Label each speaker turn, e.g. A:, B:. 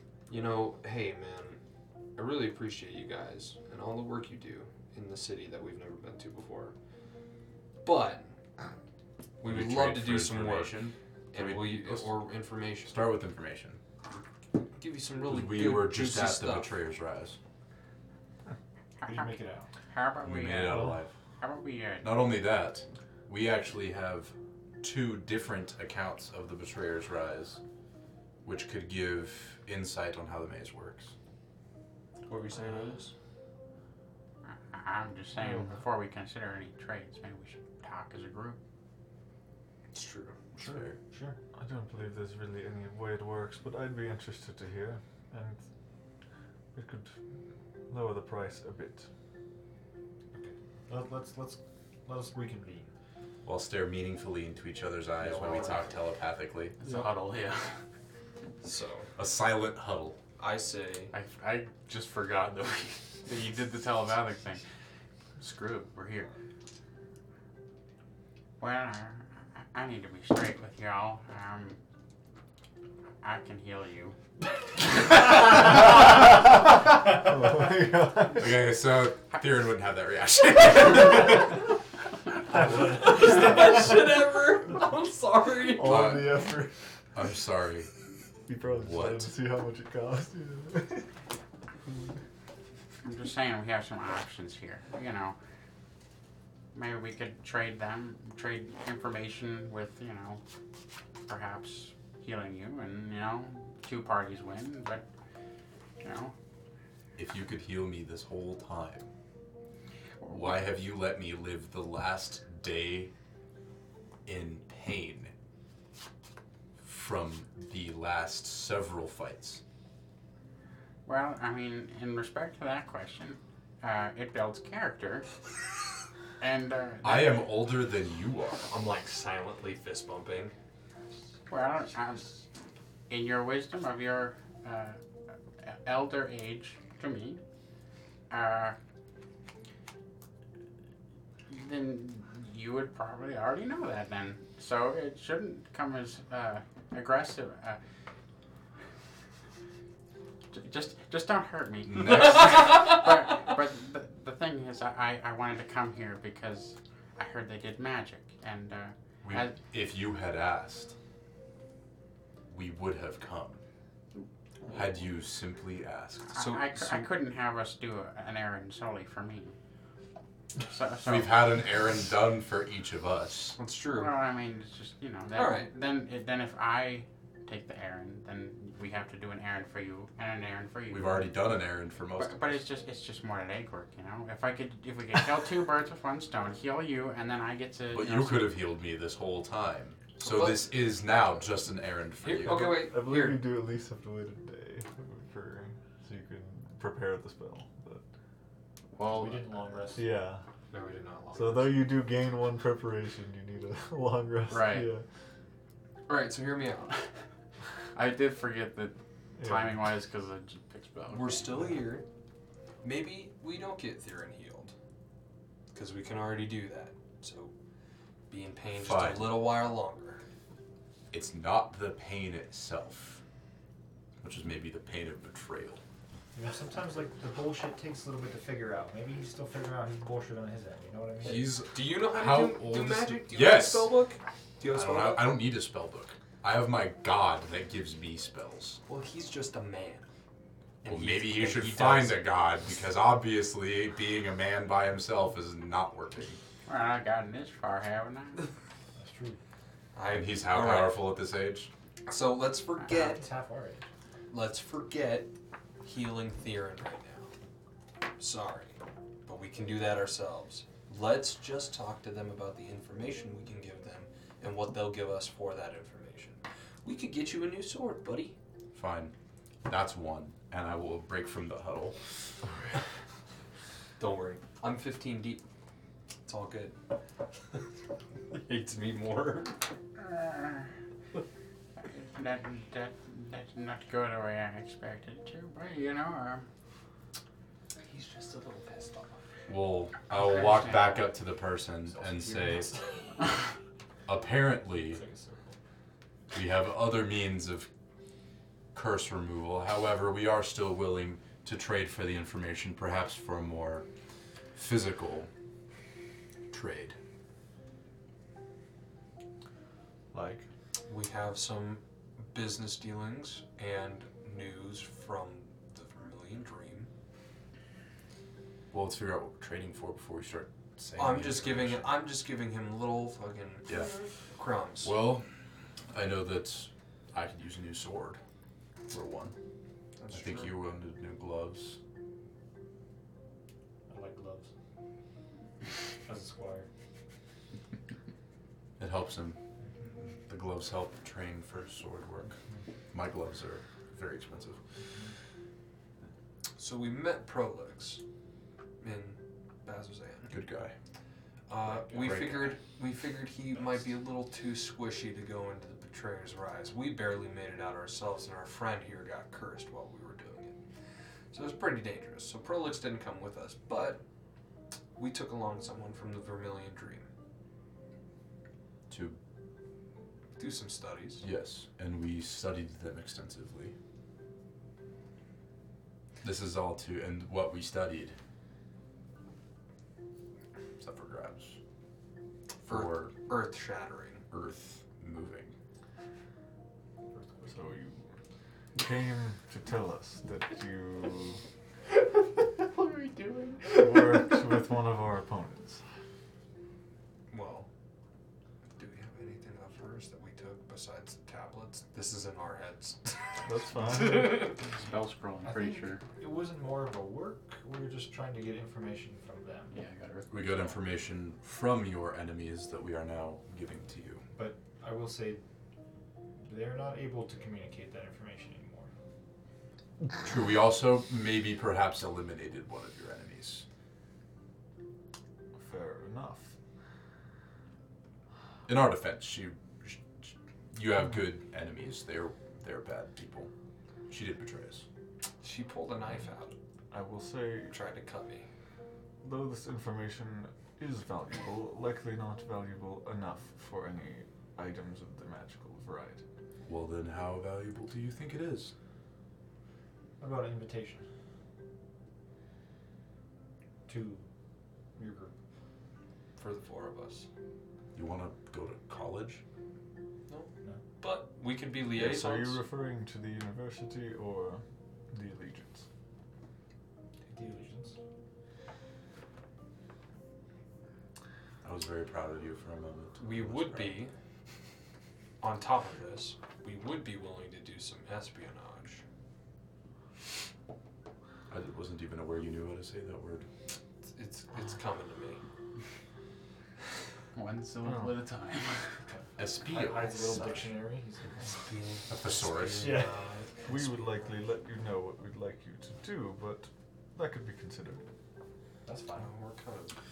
A: You know, hey, man, I really appreciate you guys and all the work you do in the city that we've never been to before. But we
B: Can
A: would
B: we
A: love
B: trade
A: to
B: for
A: do some work.
B: information? Can
A: And
B: we-
A: will you,
B: let's
A: or information.
B: Start with information.
A: Give you some
B: 'cause
A: really
B: we
A: good,
B: were just
A: juicy
B: at the
A: stuff.
B: Betrayer's Rise.
C: How
D: Did you make it out?
C: about
B: We
C: we?
B: made it
C: Uh,
B: out alive.
C: how about we? Uh,
B: Not only that, we actually have two different accounts of the Betrayer's Rise, which could give insight on how the maze works.
A: What were you saying, Otis?
C: I- I'm just saying, before we consider any trades, maybe we should talk as a group.
A: It's true.
B: Sure.
D: Sure.
E: i don't believe there's really any way it works but i'd be interested to hear and it could lower the price a bit
D: Let, let's let's let us reconvene.
B: While stare meaningfully into each other's eyes
D: Yeah,
B: when we
D: well,
B: talk telepathically.
C: It's a huddle, yeah.
A: So
B: A silent huddle.
A: I say,
C: I, I just forgot that, we, that you did the telepathic thing. Screw it, we're here. Well, I, I need to be straight with y'all. Um, I can heal you.
B: Okay, so Theron wouldn't have that reaction.
A: it's the best shit ever. I'm sorry.
E: all
B: Uh,
E: the effort
B: I'm sorry.
E: you probably just
B: What?
E: wanted to see how much it cost you
C: I'm just saying we have some options here. You know, maybe we could trade them, trade information with you know, perhaps healing you, and you know, two parties win. But you know,
B: If you could heal me this whole time, why have you let me live the last day in pain from the last several fights?
C: well, I mean, in respect to that question, uh, it builds character, and uh,
B: I am older than you are.
A: I'm like silently fist bumping.
C: Well, um, in your wisdom of your uh, elder age to me, uh, then you would probably already know that then. So it shouldn't come as uh, aggressive. Uh, j- just, just don't hurt me.
B: Next,
C: but but the, the thing is, I, I I wanted to come here because I heard they did magic, and uh,
B: we,
C: I-
B: if you had asked, we would have come. Had you simply asked.
C: I-
A: So-
C: I, cou- I
A: so-
C: couldn't have us do a, an errand solely for me. So, so
B: We've had an errand done for each of us.
A: That's
C: well,
A: true.
C: I mean, it's just you know. Then,
A: All right.
C: Then, it, then if I take the errand, then we have to do an errand for you and an errand for you.
B: We've already done an errand for most
C: But,
B: of
C: but
B: us.
C: it's just it's just more legwork, you know. If I could, if we could kill two birds with one stone, heal you, and then I get to.
B: But
C: know,
B: you could have healed me this whole time. So
A: But-
B: this is now just an errand for
A: Here-
B: you.
A: okay, wait.
E: I believe you
A: Here,
E: do at least have to wait a day for so you can prepare the spell. But
D: Well, we did long rest.
E: yeah,
A: no, we did not.
E: so though you do gain one preparation, you need a long rest.
C: Right.
E: Yeah.
A: All right, so hear me out.
C: I did forget the
E: yeah.
C: timing wise because I just picked spell.
A: We're still here. Maybe we don't get Theron healed. Because we can already do that. So be in pain just
B: Fine.
A: a little while longer.
B: It's not the pain itself, which is maybe the pain of betrayal.
D: You know, sometimes like the bullshit takes a little bit to figure out. Maybe he's still figuring out his bullshit on his end. You know what I mean?
B: He's.
A: Do you know how,
B: How
A: to do,
B: old
A: do
B: is
A: magic?
B: the-
A: Do you have a
B: Yes.
A: spell book? Do you
B: I
A: have a spell
B: don't, have,
A: book?
B: I don't need a spell book. I have my God that gives me spells.
A: Well, he's just a man.
B: Well,
A: he-
B: maybe he
A: and
B: should
A: he
B: find
A: does.
B: a God because obviously being a man by himself is not working.
C: Well, I've gotten this far, haven't I?
D: That's true.
A: I,
B: And he's how
A: all right.
B: powerful at this age?
A: So let's forget.
D: It's half our age.
A: Let's forget healing Theron right now. Sorry, but we can do that ourselves. Let's just talk to them about the information we can give them and what they'll give us for that information. We could get you a new sword, buddy.
B: Fine. That's one, and I will break from the huddle.
A: Don't worry. I'm 15 deep. It's all good. he hates me more.
C: Uh, That, that, that did not go the way I expected it to, but you know, um,
A: He's just a little pissed off.
B: Well, I will walk back up to the person and say, apparently, we have other means of curse removal. However, we are still willing to trade for the information, perhaps for a more physical trade.
E: Like,
A: We have some business dealings and news from the Vermilion Dream.
B: Well, let's figure out what we're trading for before we start saying.
A: I'm
B: the
A: just giving
B: information.
A: I'm just giving him little fucking
B: Yeah.
A: crumbs.
B: Well, I know that I could use a new sword for one.
A: That's
B: I think
A: true.
B: you wanted new gloves.
D: I like gloves. As a squire.
B: It helps him. The gloves help train for sword work. My gloves are very expensive.
A: So we met Prolex in Bazazan.
B: Good guy.
A: Uh, we
B: Great.
A: figured we figured he might be a little too squishy to go into the betrayer's rise. We barely made it out ourselves, and our friend here got cursed while we were doing it. So it was pretty dangerous. So Prolix didn't come with us, but we took along someone from the Vermilion Dream.
B: To
A: Do some studies.
B: yes, and we studied them extensively. This is all to and what we studied. It's up for grabs.
A: Earth,
B: For
A: earth shattering.
B: earth moving.
E: so you came to tell us that you
C: what are we doing?
E: worked with one of our opponents.
A: Well, do we have anything of hers that we took besides the tablets? This is in our heads.
E: That's fine.
C: Spell scroll, I'm pretty sure.
D: It wasn't more of a work. We were just trying to get information from them.
C: Yeah, I got Earth.
B: We got information from your enemies that we are now giving to you.
D: I will say, they're not able to communicate that information anymore.
B: True, we also maybe perhaps eliminated one of your enemies.
E: Fair enough.
B: In our defense, she, sh sh- you have good enemies. They're they're bad people. She did betray us.
A: she pulled a knife out
E: I will say,
A: and tried to cut me.
E: though this information is valuable, likely not valuable enough for any items of the magical variety.
B: Well, then, how valuable do you think it is?
D: What about an invitation? To your group.
A: for the four of us.
B: You want to go to college?
A: But we could be
E: Yes, are
A: liaisons.
E: you referring to the university or the allegiance?
D: Take the allegiance.
B: I was very proud of you for a moment.
A: we
B: I was
A: would
B: proud.
A: be, on top of this, we would be willing to do some espionage.
B: I wasn't even aware you knew how to say that word.
A: It's it's, it's coming to me.
C: One syllable at a time.
B: Espionage.
D: Hides a little dictionary. He's like,
B: A thesaurus.
D: Yeah.
E: We would likely let you know what we'd like you to do, but that could be considered.
D: That's
A: Uh,
D: fine.
A: we're kind of